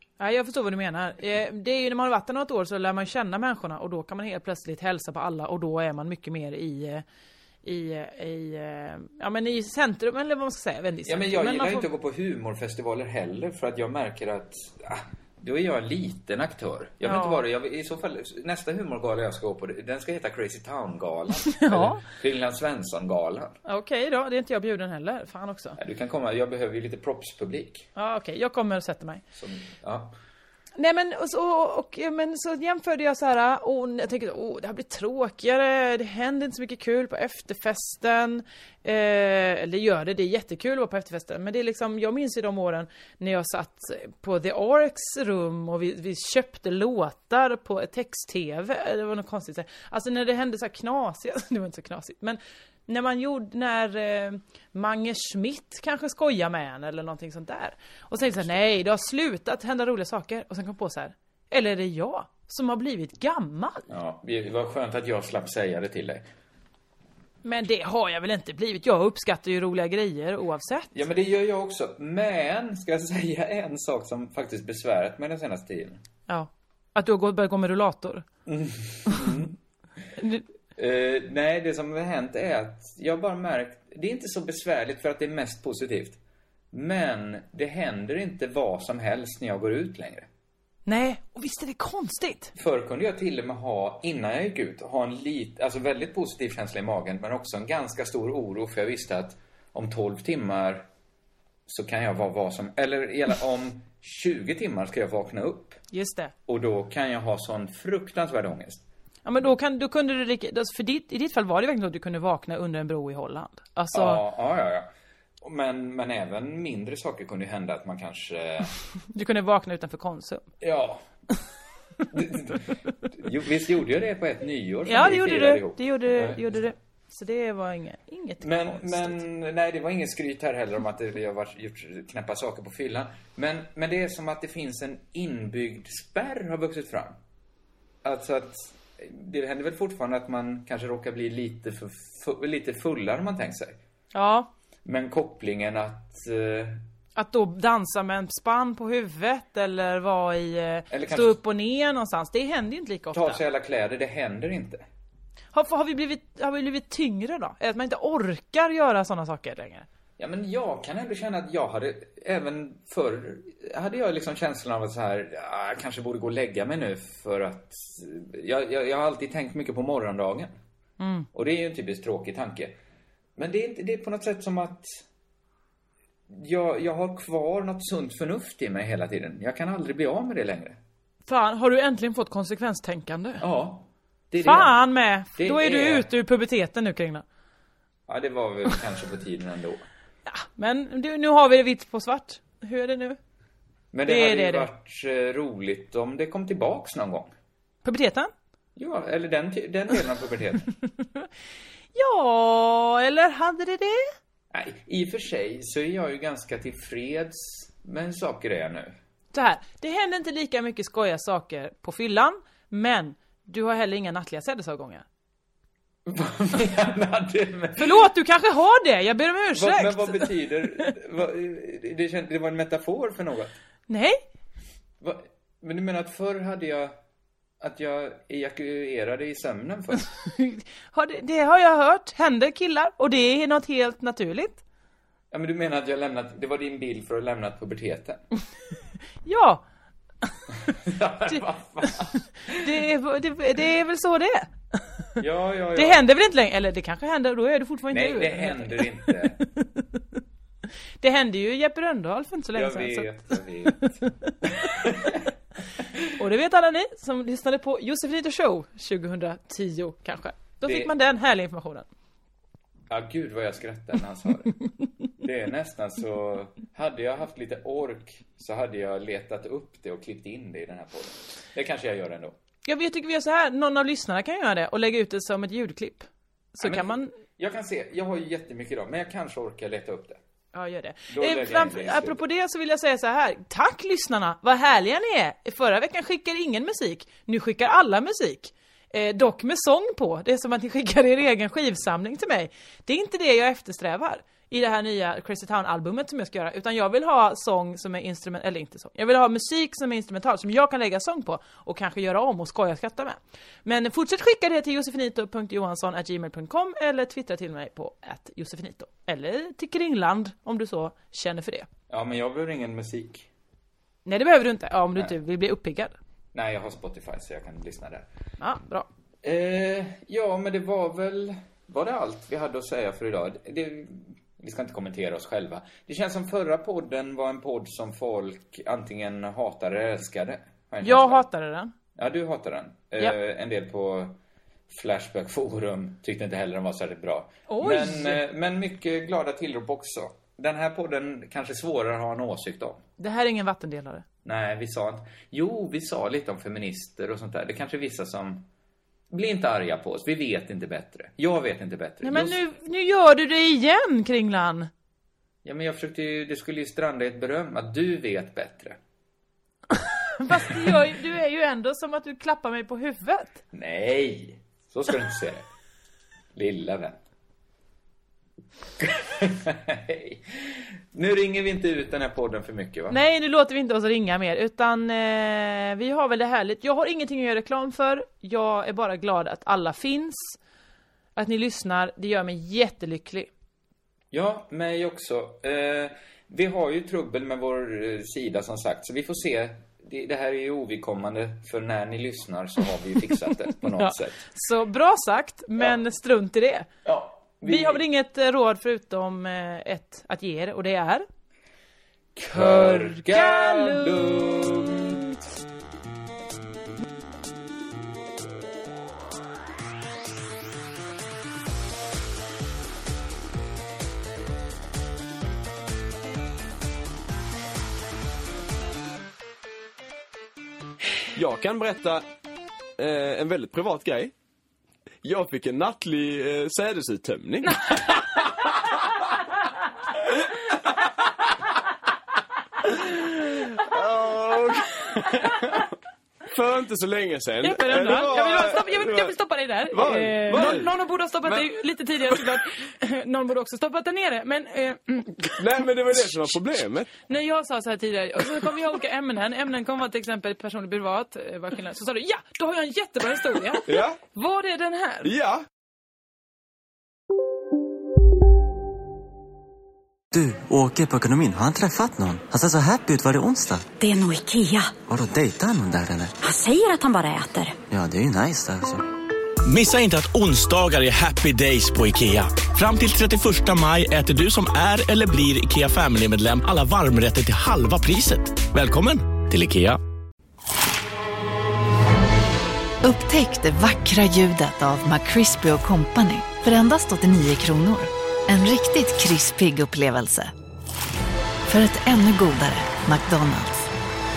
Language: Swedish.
Ja, jag förstår vad du menar. Eh, Det är ju när man har varit där något år så lär man känna människorna och då kan man helt plötsligt hälsa på alla och då är man mycket mer i eh, i, i, eh, ja men i centrum eller vad man ska säga, i Ja, men jag man gillar får- inte att gå på humorfestivaler heller för att jag märker att ah, då är jag en liten aktör. Jag vill Ja. inte vara det. Jag vill, I så fall, nästa humorgala jag ska gå på, den ska heta Crazy Town-galan. Ja. Finland Svensson-galan. Okej då, det är inte jag bjuden heller. Fan också. Ja, du kan komma, jag behöver ju lite propspublik. Ja okej, jag kommer och sätter mig. Som, ja. Nej men och så, och, men så jämförde jag så här, och jag tänkte åh det här blir tråkigare, det händer inte så mycket kul på efterfesten. Eh, eller det gör det, det är jättekul att vara på efterfesten. Men det är liksom, jag minns ju de åren när jag satt på The Arks rum och vi, vi köpte låtar på text-tv. Det var något konstigt. Alltså när det hände så här knasiga, det var inte så knasigt. Men när man gjorde, när eh, Mange Schmidt kanske skojar med en eller någonting sånt där. Och sen så här, nej det har slutat hända roliga saker. Och sen kom på så här, eller är det jag som har blivit gammal? ja, det var skönt att jag slapp säga det till dig. Men det har jag väl inte blivit. Jag uppskattar ju roliga grejer oavsett. Ja, men det gör jag också. Men, ska jag säga en sak som faktiskt besvärat mig den senaste tiden? Ja. Att du har börjat gå med rullator. Eh, nej, det som har hänt är att jag bara märkt, det är inte så besvärligt för att det är mest positivt. Men det händer inte vad som helst när jag går ut längre. Nej, och visst är det konstigt? Förr kunde jag till och med ha, innan jag gick ut, ha en lit, alltså väldigt positiv känsla i magen, men också en ganska stor oro för jag visste att om 12 timmar så kan jag vara vad som, eller om 20 timmar ska jag vakna upp. Just det. Och då kan jag ha sån fruktansvärd ångest. Ja men då, kan, då kunde du, lika- alltså, för ditt, i ditt fall var det verkligen så att du kunde vakna under en bro i Holland. Alltså, Ja, ja, ja. ja. Men, men även mindre saker kunde ju hända att man kanske... du kunde vakna utanför Konsum. Ja. jo, visst gjorde jag det på ett nyår som Ja vi det gjorde du, ihop? det gjorde, Nej. gjorde du. Så det var inget, inget Men, konstigt. men nej, det var ingen skryt här heller om att jag har gjort knäppa saker på fyllan. Men, men det är som att det finns en inbyggd spärr har vuxit fram. Alltså att det händer väl fortfarande att man kanske råkar bli lite, för, fu- lite fullare än man tänkt sig. Ja, Men kopplingen att... Eh, att då dansa med en spann på huvudet eller vara i, eh, Eller stå upp och ner någonstans. Det händer ju inte lika ofta. ta sig alla kläder, det händer inte. Har, har, vi blivit, har vi blivit tyngre då? Att man inte orkar göra sådana saker längre? Ja, men jag kan ändå känna att jag hade, även förr, hade jag liksom känslan av att så här, ja, jag kanske borde gå och lägga mig nu för att, jag, jag, jag har alltid tänkt mycket på morgondagen. Mm. Och det är ju en typiskt tråkig tanke. Men det är, inte, det är på något sätt som att jag, jag har kvar något sunt förnuft i mig hela tiden. Jag kan aldrig bli av med det längre. Fan, har du äntligen fått konsekvenstänkande? Ja. Det är Fan med! Det Då är, du är- ute ur puberteten nu Kringla. Ja, det var väl kanske på tiden ändå. Men du, nu har vi det vitt på svart. Hur är det nu? Men det, Det hade det, ju det. varit eh, roligt om det kom tillbaks någon gång. Puberteten? Ja, eller den, den delen av puberteten. Ja, eller hade det det? Nej, i och för sig så är jag ju ganska tillfreds med hur saker är nu. Så här, det händer inte lika mycket skojiga saker på fyllan, men du har heller inga nattliga sädesavgångar. Menar du med... Förlåt, du kanske har det! Jag ber om ursäkt! Vad, men vad betyder... Vad, det, känd, det var en metafor för något? Nej? Va, men du menar att förr hade jag... Att jag ejakulerade i sömnen? Har det, det har jag hört, händer killar, och det är något helt naturligt. Ja, men du menar att jag lämnat... Det var din bild för att ha lämnat puberteten? Ja, Det- vad det är, det, det är väl så det är. Ja, ja, ja. Det händer väl inte längre? Eller det kanske händer, då är du fortfarande Nej, inte det ur. händer inte. Det hände ju Jeppe Rönndahl för inte så länge Jag sedan. så- vet, jag vet. Och det vet alla ni som lyssnade på Josefin Show 2010 kanske. Då Det- fick man den härliga informationen. Ja, gud vad jag skrattade när han sa det. Det är nästan så... Hade jag haft lite ork så hade jag letat upp det och klippt in det i den här podden. Det kanske jag gör ändå. Ja, jag tycker vi gör så här. Någon av lyssnarna kan göra det och lägga ut det som ett ljudklipp. Så Ja, kan man... Jag kan se, jag har ju jättemycket idag, men jag kanske orkar leta upp det. Ja, gör det. Eh, jag apropå det så vill jag säga så här. Tack lyssnarna! Vad härliga ni är! Förra veckan skickade ingen musik. Nu skickar alla musik. Eh, dock med sång på. Det är som att ni skickar er egen skivsamling till mig. Det är inte det jag eftersträvar i det här nya Crazy Town-albumet som jag ska göra. Utan jag vill ha sång som är instrument, eller inte sång. Jag vill ha musik som är instrumental, som jag kan lägga sång på. Och kanske göra om och skoja och skratta med. Men fortsätt skicka det till josefinito.johansson.gmail.com eller twittra till mig på josefinito. Eller till Kringland om du så känner för det. Ja, men jag behöver ingen musik. Nej det behöver du inte, ja, om du Nej. inte vill bli uppiggad. Nej, jag har Spotify så jag kan lyssna där. Ja, bra. Eh, ja, men det var väl... Var det allt vi hade att säga för idag? Det, vi ska inte kommentera oss själva. Det känns som förra podden var en podd som folk antingen hatade eller älskade. Jag av. hatade den. Ja, du hatar den. Eh, Ja. En del på Flashback Forum tyckte inte heller den var särskilt bra. Oj! Men, eh, men mycket glada tillrop också. Den här podden kanske svårare att ha en åsikt om. Det här är ingen vattendelare. Nej, vi sa inte... Jo, vi sa lite om feminister och sånt där. Det kanske är vissa som... Bli inte arga på oss. Vi vet inte bättre. Jag vet inte bättre. Nej men Just- nu, nu gör du det igen Kringlan! Ja, men jag försökte ju... Det skulle ju stranda i ett beröm att du vet bättre. Fast du, gör, du är ju ändå som att du klappar mig på huvudet. Nej! Så ska du inte se det. Lilla vän. Nu ringer vi inte ut den här podden för mycket va? Nej, nu låter vi inte oss ringa mer utan eh, vi har väl det härligt. Jag har ingenting att göra reklam för. Jag är bara glad att alla finns. Att ni lyssnar, det gör mig jättelycklig. Ja, mig också. Eh, vi har ju trubbel med vår eh, sida som sagt, så vi får se. Det, det här är ju ovidkommande, för när ni lyssnar så har vi ju fixat det på något Ja. sätt. Så bra sagt, men strunt i det. Ja, vi... har väl inget eh, råd förutom eh, ett att ge er och det är... Körka lugnt! Jag kan berätta eh, en väldigt privat grej. Jag fick en nattlig eh, sädesuttömning. Och- För inte så länge sedan. Jag, det var- jag, vill, stoppa, jag, vill, det jag var- vill stoppa dig där. Vad? Eh, Vad? någon, någon borde ha stoppat Men- dig lite tidigare såklart. någon borde också stoppat dig nere. Men eh, mm. Nej men det var det som var problemet. när jag sa så här tidigare, och så kommer jag olika ämnen. Ämnen kommer vara till exempel personlig privat. eh, Så sa du, ja, då har jag en jättebra historia. Ja. Var är den här? Ja. Du, Åke på ekonomin, har han träffat någon? Han ser så happy ut. Var det onsdag? Det är nog Ikea. Har du dejtar han någon där eller? Han säger att han bara äter. Ja, det är ju nice där alltså. Missa inte att onsdagar är happy days på IKEA. Fram till 31 maj äter du som är eller blir IKEA Family-medlem alla varmrätter till halva priset. Välkommen till IKEA. Upptäck det vackra ljudet av McCrispy Company för endast 89 kronor. En riktigt krispig upplevelse. För ett ännu godare McDonalds.